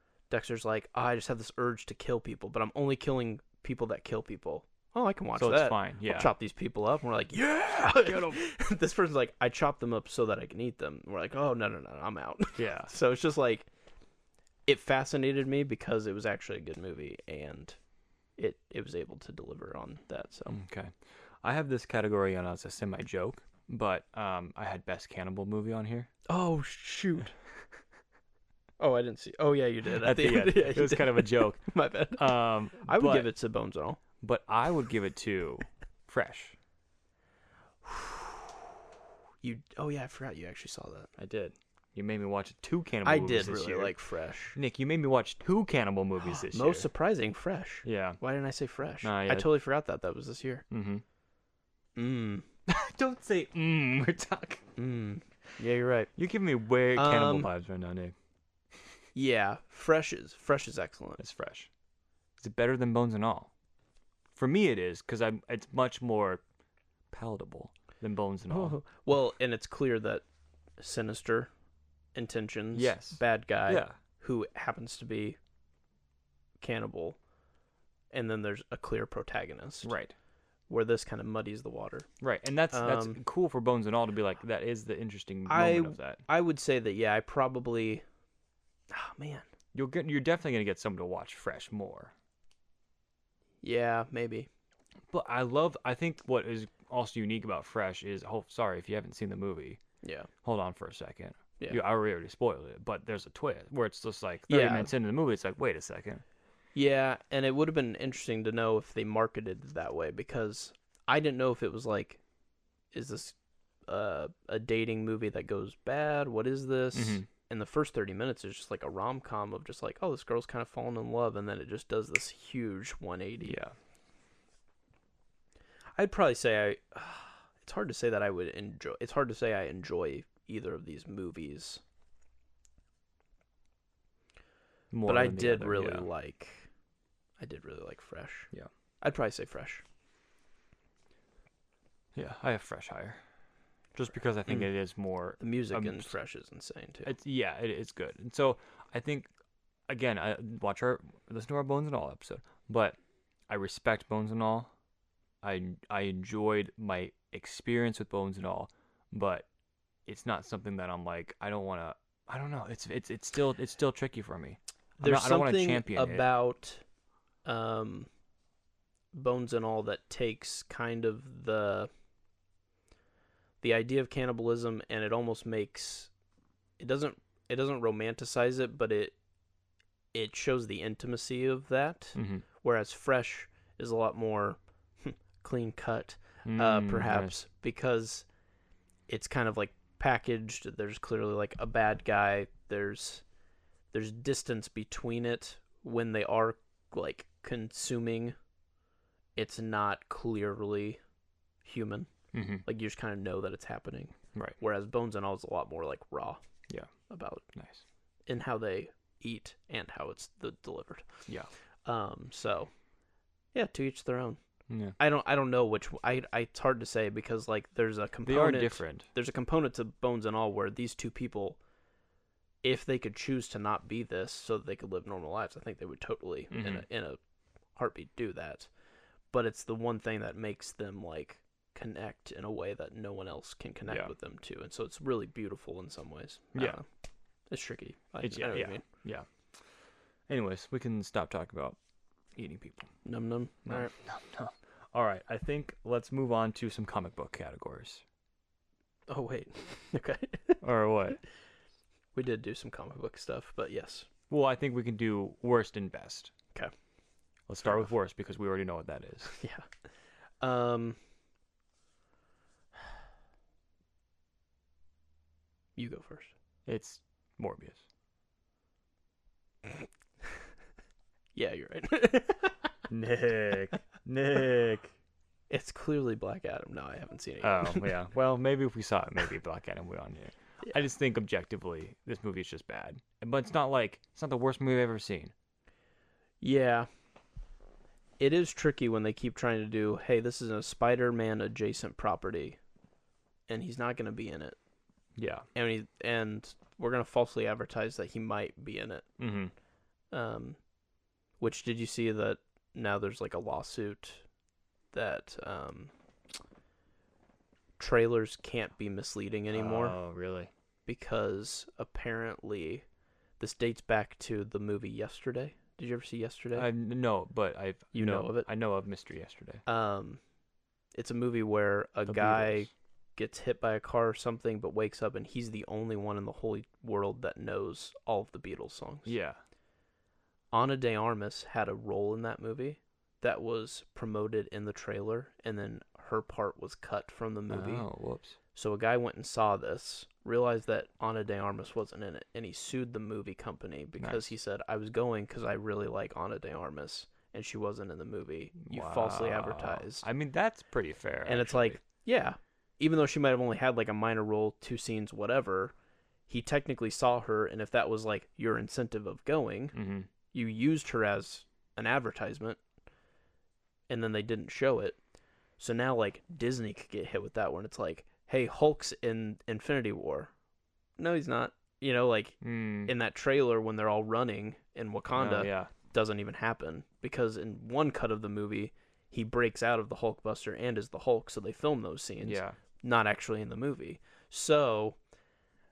Dexter's like "Ah, I just have this urge to kill people, but I'm only killing people that kill people. Oh, I can watch so that. it's fine. Yeah. I'll chop these people up. And we're like, yeah. Get 'em. this person's like, I chopped them up so that I can eat them. And we're like, oh no no no, I'm out. yeah. So it's just like it fascinated me because it was actually a good movie and it it was able to deliver on that. So Okay. I have this category on as a semi joke, but um, I had best cannibal movie on here. oh shoot. Oh, I didn't see. Oh yeah, you did. At the end, Yeah, it you was did. kind of a joke. My bad. Um, I would but, give it to Bones and all. but I would give it to Fresh. You. Oh yeah, I forgot you actually saw that. I did. You made me watch two cannibal. I movies did this really year. like Fresh. Nick. You made me watch two cannibal movies this Most year. surprising, Fresh. yeah. Why didn't I say Fresh? Nah, yeah. I totally forgot that that was this year. Mm-hmm. Mm. Don't say mm. We're talking. Mm. Yeah, you're right. You're giving me way cannibal Um, vibes right now, Nick. Yeah, Fresh is Fresh is excellent. It's fresh. Is it better than Bones and All? For me, it is because I'm. It's much more palatable than Bones and All. Oh. Well, and it's clear that sinister intentions, Yes. bad guy yeah. who happens to be cannibal, and then there's a clear protagonist Right. where this kind of muddies the water. Right. And that's that's Um, cool for Bones and All to be like that is the interesting I- moment of that. I would say that yeah, I probably, oh man, You'll get you're definitely gonna get someone to watch Fresh more. yeah, maybe. But I love I think what is also unique about Fresh is oh sorry if you haven't seen the movie. Yeah, Hold on for a second. Yeah. You, I already spoiled it, but there's a twist where it's just like 30 Yeah. minutes into the movie, it's like, wait a second. yeah, and it would have been interesting to know if they marketed it that way because I didn't know if it was like, is this uh, a dating movie that goes bad? What is this? Mhm. and the first 30 minutes is just like a rom-com of just like oh this girl's kind of falling in love and then it just does this huge 180 Yeah. i'd probably say i it's hard to say that i would enjoy it's hard to say i enjoy either of these movies More but i than the did other, really yeah. like i did really like fresh Yeah. i'd probably say fresh Yeah, I have Fresh higher. Just because I think Mm. it is more the music Um, in fresh is insane too It's yeah, it, it's good. And so I think again, I watch our listen to our Bones and All episode, but I respect Bones and All. I I enjoyed my experience with Bones and All, but it's not something that I'm like I don't want to. I don't know. It's it's it's still it's still tricky for me. I'm there's not- I don't wanna something champion it. about um bones and all that takes kind of the the idea of cannibalism and it almost makes it doesn't it doesn't romanticize it but it it shows the intimacy of that Mm-hmm. whereas fresh is a lot more hmm, clean cut Mm-hmm. uh, Mm, perhaps because it's kind of like packaged. There's clearly like a bad guy. There's there's distance between it when they are like consuming. It's not clearly human. hmm Like you just kind of know that it's happening. Right. Whereas Bones and All is a lot more like raw. Yeah. About Nice. in how they eat and how it's the delivered. Yeah. Um. So, yeah. To each their own. Yeah. I don't I don't know which I, I it's hard to say because like there's a They component are different. there's a component to Bones and All where these two people if they could choose to not be this so that they could live normal lives, I think they would totally in a Mhm. in a heartbeat do that. But it's the one thing that makes them like connect in a way that no one else can connect Yeah. with them to. And so it's really beautiful in some ways. I Yeah. don't know. It's tricky. I, It's- I know yeah, what you yeah. Anyways, we can stop talking about eating people. mean. Num num. No, All right. no, no. All right, I think let's move on to some comic book categories. Oh wait, okay. Or what? We did do some comic book stuff, but yes, Well, I think we can do worst and best. 'Kay. Let's Fair start with enough. worst because we already know what that is. yeah. Um, you go first. It's Morbius. Yeah, you're right. Nick. Nick. it's clearly Black Adam. No, I haven't seen it. Oh, yet. yeah. Well, maybe if we saw it, maybe Black Adam would on here. I just think objectively, this movie is just bad. But it's not like, it's not the worst movie I've ever seen. Yeah. It is tricky when they keep trying to do, hey, this is a Spider Man adjacent property and he's not gonna be in it. Yeah. And he, and we're gonna falsely advertise that he might be in it. Mm-hmm. Um which did you see that now there's like a lawsuit that um trailers can't be misleading anymore Oh, really? because apparently this dates back to the movie yesterday. Did you ever see yesterday? I, Uh, no, but I've. You know of it? I know of Mystery Yesterday. um it's a movie where a The guy Beatles. gets hit by a car or something but wakes up and he's the only one in the whole world that knows all of the Beatles songs. Yeah. Ana de Armas had a role in that movie that was promoted in the trailer and then her part was cut from the movie. Oh, whoops. So a guy went and saw this, realized that Ana de Armas wasn't in it, and he sued the movie company because Nice. he said, I was going because I really like Ana de Armas and she wasn't in the movie. You falsely Wow. advertised. I mean, that's pretty fair. and it's like, yeah, even though she might have only had like a minor role, two scenes, whatever, he technically saw her, and if that was like your incentive of going, hmm you used her as an advertisement, and then they didn't show it. So now like Disney could get hit with that one. It's like, hey, Hulk's in Infinity War. No, he's not. You know, like Mm. in that trailer when they're all running in No, Wakanda, Oh, yeah. doesn't even happen because in one cut of the movie he breaks out of the Hulkbuster and is the Hulk, so they film those scenes, Yeah. not actually in the movie. So